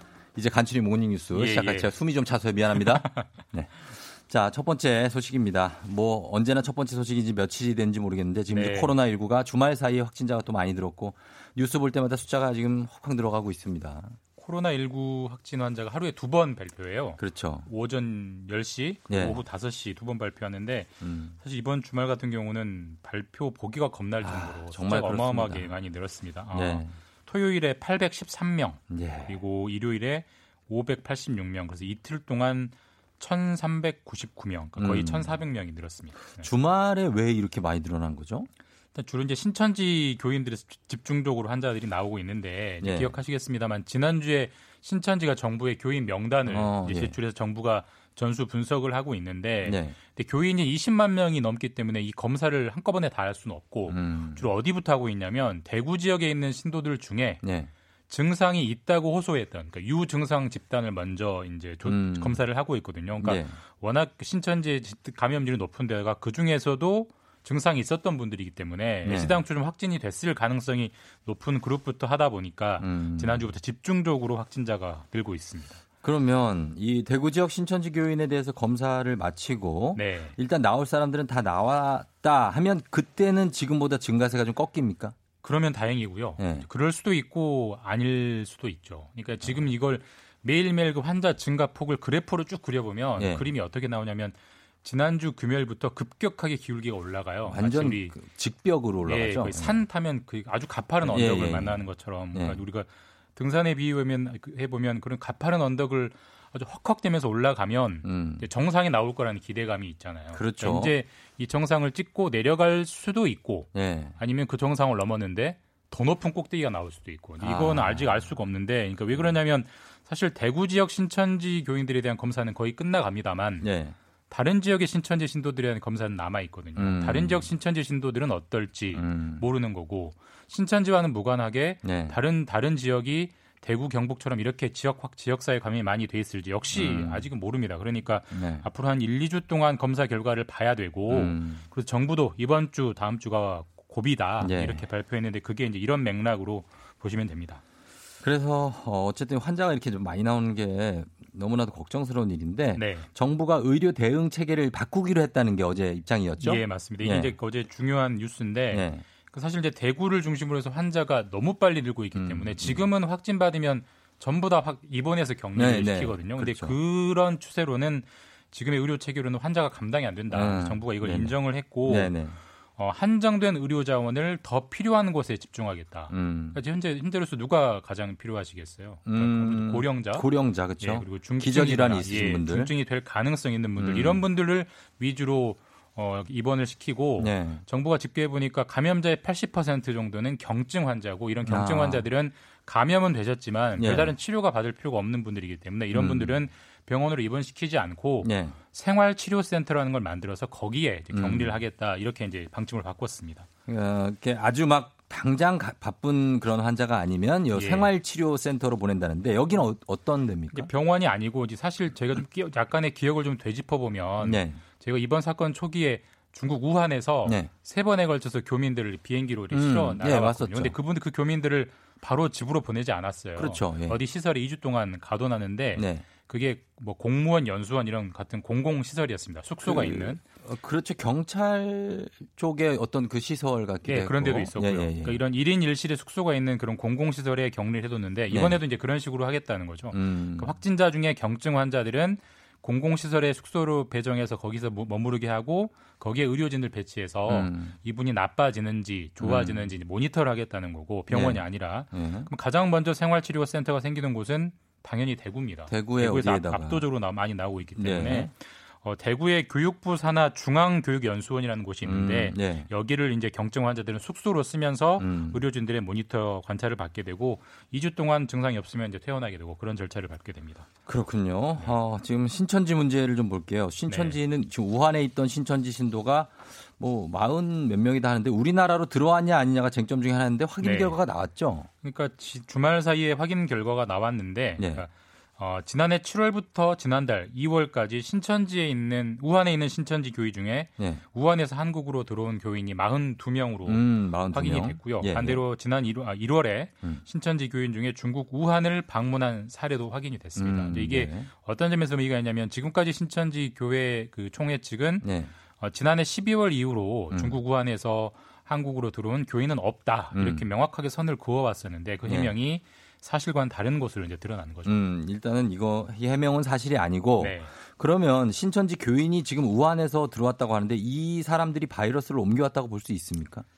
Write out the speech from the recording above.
이제 간추리 모닝 뉴스 예, 시작할 예. 제가 숨이 좀 차서 미안합니다. 네. 자, 첫 번째 소식입니다. 뭐 언제나 첫 번째 소식인지 며칠이 된지 모르겠는데 지금 네. 코로나19가 주말 사이에 확진자가 또 많이 들었고 뉴스 볼 때마다 숫자가 지금 확확 들어가고 있습니다. 코로나19 확진 환자가 하루에 두 번 발표해요. 그렇죠. 오전 10시, 네. 오후 5시 두 번 발표하는데 음. 사실 이번 주말 같은 경우는 발표 보기가 겁날 아, 정도로 아, 정말 어마어마하게 많이 늘었습니다. 아, 네. 토요일에 813명, 네. 그리고 일요일에 586명. 그래서 이틀 동안 1,399명, 그러니까 거의 음. 1,400명이 늘었습니다. 네. 주말에 왜 이렇게 많이 늘어난 거죠? 일단 주로 이제 신천지 교인들에서 집중적으로 환자들이 나오고 있는데 예. 기억하시겠습니다만 지난주에 신천지가 정부의 교인 명단을 어, 예. 제출해서 정부가 전수 분석을 하고 있는데 네. 근데 교인이 20만 명이 넘기 때문에 이 검사를 한꺼번에 다 할 수는 없고 음. 주로 어디부터 하고 있냐면 대구 지역에 있는 신도들 중에 네. 증상이 있다고 호소했던 그러니까 유증상 집단을 먼저 이제 조, 음. 검사를 하고 있거든요. 그러니까 네. 워낙 신천지 감염률이 높은 데가 그 중에서도 증상이 있었던 분들이기 때문에 네. 시당초 좀 확진이 됐을 가능성이 높은 그룹부터 하다 보니까 음. 지난주부터 집중적으로 확진자가 늘고 있습니다. 그러면 이 대구 지역 신천지 교인에 대해서 검사를 마치고 네. 일단 나올 사람들은 다 나왔다 하면 그때는 지금보다 증가세가 좀 꺾입니까? 그러면 다행이고요. 네. 그럴 수도 있고 아닐 수도 있죠. 그러니까 지금 이걸 매일매일 그 환자 증가 폭을 그래프로 쭉 그려보면 네. 그림이 어떻게 나오냐면 지난주 금요일부터 급격하게 기울기가 올라가요. 완전 우리 그 직벽으로 올라가죠. 예, 산 타면 그 아주 가파른 예, 언덕을 예, 예. 만나는 것처럼 그러니까 우리가 등산에 비유하면 해보면 그런 가파른 언덕을 아주 헉헉대면서 올라가면 음. 정상에 나올 거라는 기대감이 있잖아요. 그렇죠. 그러니까 이제 이 정상을 찍고 내려갈 수도 있고 예. 아니면 그 정상을 넘었는데 더 높은 꼭대기가 나올 수도 있고 이거는 아. 아직 알 수가 없는데 그러니까 왜 그러냐면 사실 대구 지역 신천지 교인들에 대한 검사는 거의 끝나갑니다만 예. 다른 지역의 신천지 신도들에 대한 검사는 남아 있거든요. 음. 다른 지역 신천지 신도들은 어떨지 음. 모르는 거고 신천지와는 무관하게 네. 다른 다른 지역이 대구 경북처럼 이렇게 지역 확 지역사회 감염이 많이 돼 있을지 역시 음. 아직은 모릅니다. 그러니까 네. 앞으로 한 1, 2주 동안 검사 결과를 봐야 되고 음. 그래서 정부도 이번 주 다음 주가 고비다 네. 이렇게 발표했는데 그게 이제 이런 맥락으로 보시면 됩니다. 그래서 어, 어쨌든 환자가 이렇게 좀 많이 나오는 게 너무나도 걱정스러운 일인데 네. 정부가 의료 대응 체계를 바꾸기로 했다는 게 어제 입장이었죠. 예, 맞습니다. 이게 예. 이제 어제 중요한 뉴스인데 예. 그 사실 이제 대구를 중심으로 해서 환자가 너무 빨리 늘고 있기 음, 때문에 음. 지금은 확진 받으면 전부 다확 입원해서 격리를 네, 네. 시키거든요. 근데 그렇죠. 그런 추세로는 지금의 의료 체계로는 환자가 감당이 안 된다. 음, 정부가 이걸 네네. 인정을 했고 네네. 어, 한정된 의료 자원을 더 필요한 곳에 집중하겠다. 음. 그러니까 현재 현재로서 누가 가장 필요하시겠어요? 그러니까 음. 고령자, 고령자 그렇죠. 예, 그리고 중증 질환이 있으신 예, 분들, 중증이 될 가능성 있는 분들 음. 이런 분들을 위주로 어, 입원을 시키고 네. 정부가 집계해 보니까 감염자의 80% 정도는 경증 환자고 이런 경증 아. 환자들은 감염은 되셨지만 예. 별다른 치료가 받을 필요가 없는 분들이기 때문에 이런 음. 분들은 병원으로 입원시키지 않고 네. 생활치료센터라는 걸 만들어서 거기에 격리를 음. 하겠다 이렇게 이제 방침을 바꿨습니다. 어, 아주 막 당장 바쁜 그런 환자가 아니면 예. 생활치료센터로 보낸다는데 여기는 어, 떤 데입니까? 병원이 아니고 이제 사실 제가 좀 끼, 약간의 기억을 좀 되짚어 보면 네. 제가 이번 사건 초기에 중국 우한에서 네. 세 번에 걸쳐서 교민들을 비행기로 음, 실어 예, 나가왔거든요. 그런데 그분들 그 교민들을 바로 집으로 보내지 않았어요. 그렇죠. 예. 어디 시설에 2주 동안 가둬놨는데 네. 그게 뭐 공무원 연수원 이런 같은 공공 시설이었습니다. 숙소가 그, 있는. 어, 그렇죠. 경찰 쪽에 어떤 그 시설 같기도 예, 그런 데도 있었고요. 예, 예, 예. 그러니까 이런 1인 1실의 숙소가 있는 그런 공공 시설에 격리를 해뒀는데 네. 이번에도 네. 이제 그런 식으로 하겠다는 거죠. 음. 그 확진자 중에 경증 환자들은 공공시설의 숙소로 배정해서 거기서 머무르게 하고 거기에 의료진들 배치해서 음. 이분이 나빠지는지 좋아지는지 음. 모니터를 하겠다는 거고 병원이 네. 아니라 네. 그럼 가장 먼저 생활치료 센터가 생기는 곳은 당연히 대구입니다. 대구에 대구에서 어디에다가. 압도적으로 나, 많이 나오고 있기 때문에 네. 어, 대구의 교육부 산하 중앙교육연수원이라는 곳이 있는데 음, 네. 여기를 이제 경증 환자들은 숙소로 쓰면서 음. 의료진들의 모니터 관찰을 받게 되고 2주 동안 증상이 없으면 이제 퇴원하게 되고 그런 절차를 밟게 됩니다. 그렇군요. 네. 어, 지금 신천지 문제를 좀 볼게요. 신천지는 네. 지금 우한에 있던 신천지 신도가 뭐 마흔 몇 명이다 하는데 우리나라로 들어왔냐 아니냐가 쟁점 중에 하나인데 확인 네. 결과가 나왔죠. 그러니까 주말 사이에 확인 결과가 나왔는데 네. 그러니까 어, 지난해 7월부터 지난달 2월까지 신천지에 있는 우한에 있는 신천지 교회 중에 예. 우한에서 한국으로 들어온 교인이 42명으로 음, 42명. 확인이 됐고요. 예, 반대로 예. 지난 1월, 아, 1월에 음. 신천지 교인 중에 중국 우한을 방문한 사례도 확인이 됐습니다. 음, 이게 네. 어떤 점에서 의미가 있냐면 지금까지 신천지 교회 그 총회 측은 네. 어, 지난해 12월 이후로 음. 중국 우한에서 한국으로 들어온 교인은 없다 이렇게 음. 명확하게 선을 그어왔었는데 그 네. 해명이 사실과는 다른 것으로 이제 드러나는 거죠. 음, 일단은 이거 이 해명은 사실이 아니고 네. 그러면 신천지 교인이 지금 우한에서 들어왔다고 하는데 이 사람들이 바이러스를 옮겨왔다고 볼 수 있습니까?